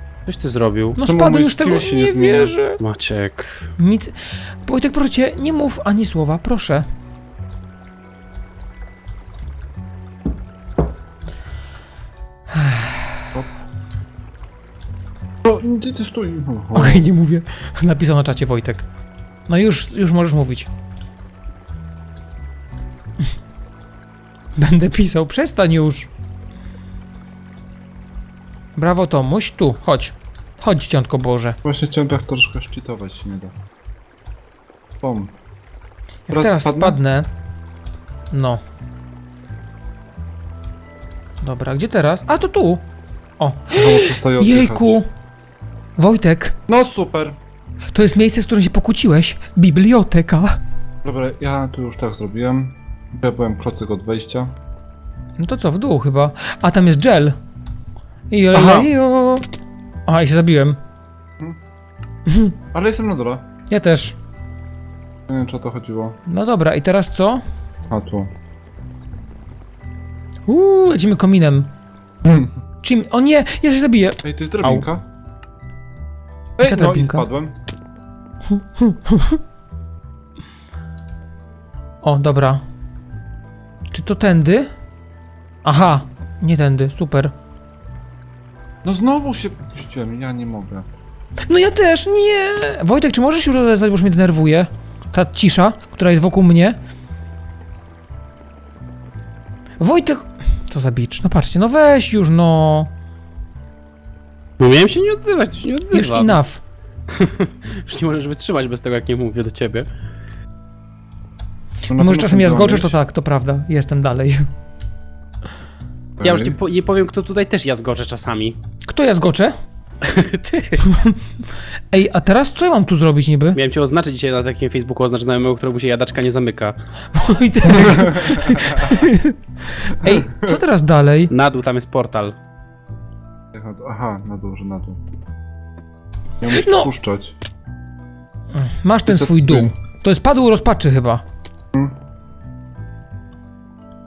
Coś ty zrobił. No Czemu spadłem mój już tego. skill się nie Nie zmienia? wierzę. Maciek. Nic. Wojtek, proszę cię, nie mów ani słowa, proszę. No, gdzie ty stój? Okej, nie mówię. Napisał na czacie Wojtek. No już, już możesz mówić. Będę pisał, przestań już. Brawo Tomuś, tu, chodź. Chodź, dzieciątko Boże. Właśnie chciałem tak troszkę szczytować się nie da. Pom. Jak Teraz spadnę? spadnę... No. Dobra, gdzie teraz? A, to tu. O, Znowu jejku. Wojtek, No super. to jest miejsce, z którym się pokłóciłeś. Biblioteka. Dobra, ja tu już tak zrobiłem. Ja byłem klocek od wejścia. No to co, w dół chyba. A tam jest gel. Aha. Jojo. Aha, i się zabiłem. Ale jestem na dole. Ja też. Nie wiem, czy o to chodziło. No dobra, i teraz co? A tu. Uuu, lecimy kominem. Hmm. Czym? O nie, ja się zabiję. Ej, to jest drabinka. Jaka Ej, no i drabinka? spadłem. O, dobra. Czy to tędy? Aha, nie tędy, super. No znowu się puściłem, ja nie mogę. No ja też, nie! Wojtek, czy możesz już odezwać, bo już mnie denerwuje? Ta cisza, która jest wokół mnie. Wojtek... Co za bicz? No patrzcie, no weź już, no. No miałem się nie odzywać, to się nie odzywam. Już enough. Już nie możesz wytrzymać bez tego, jak nie mówię do ciebie. No może czasem ja zgoczesz, to to tak, to prawda. Jestem dalej. Ja już nie, po, nie powiem, kto tutaj też ja zgorzę czasami. Kto ja zgoczę? Ty! Ej, a teraz co ja mam tu zrobić niby? Miałem cię oznaczyć dzisiaj na takim Facebooku oznaczonym, któremu się jadaczka nie zamyka. Wojtek. Ej, co teraz dalej? Na dół tam jest portal. Aha, na dół, że na dół. Ja muszę No! puszczać. Masz ten swój dół. To jest padł rozpaczy chyba.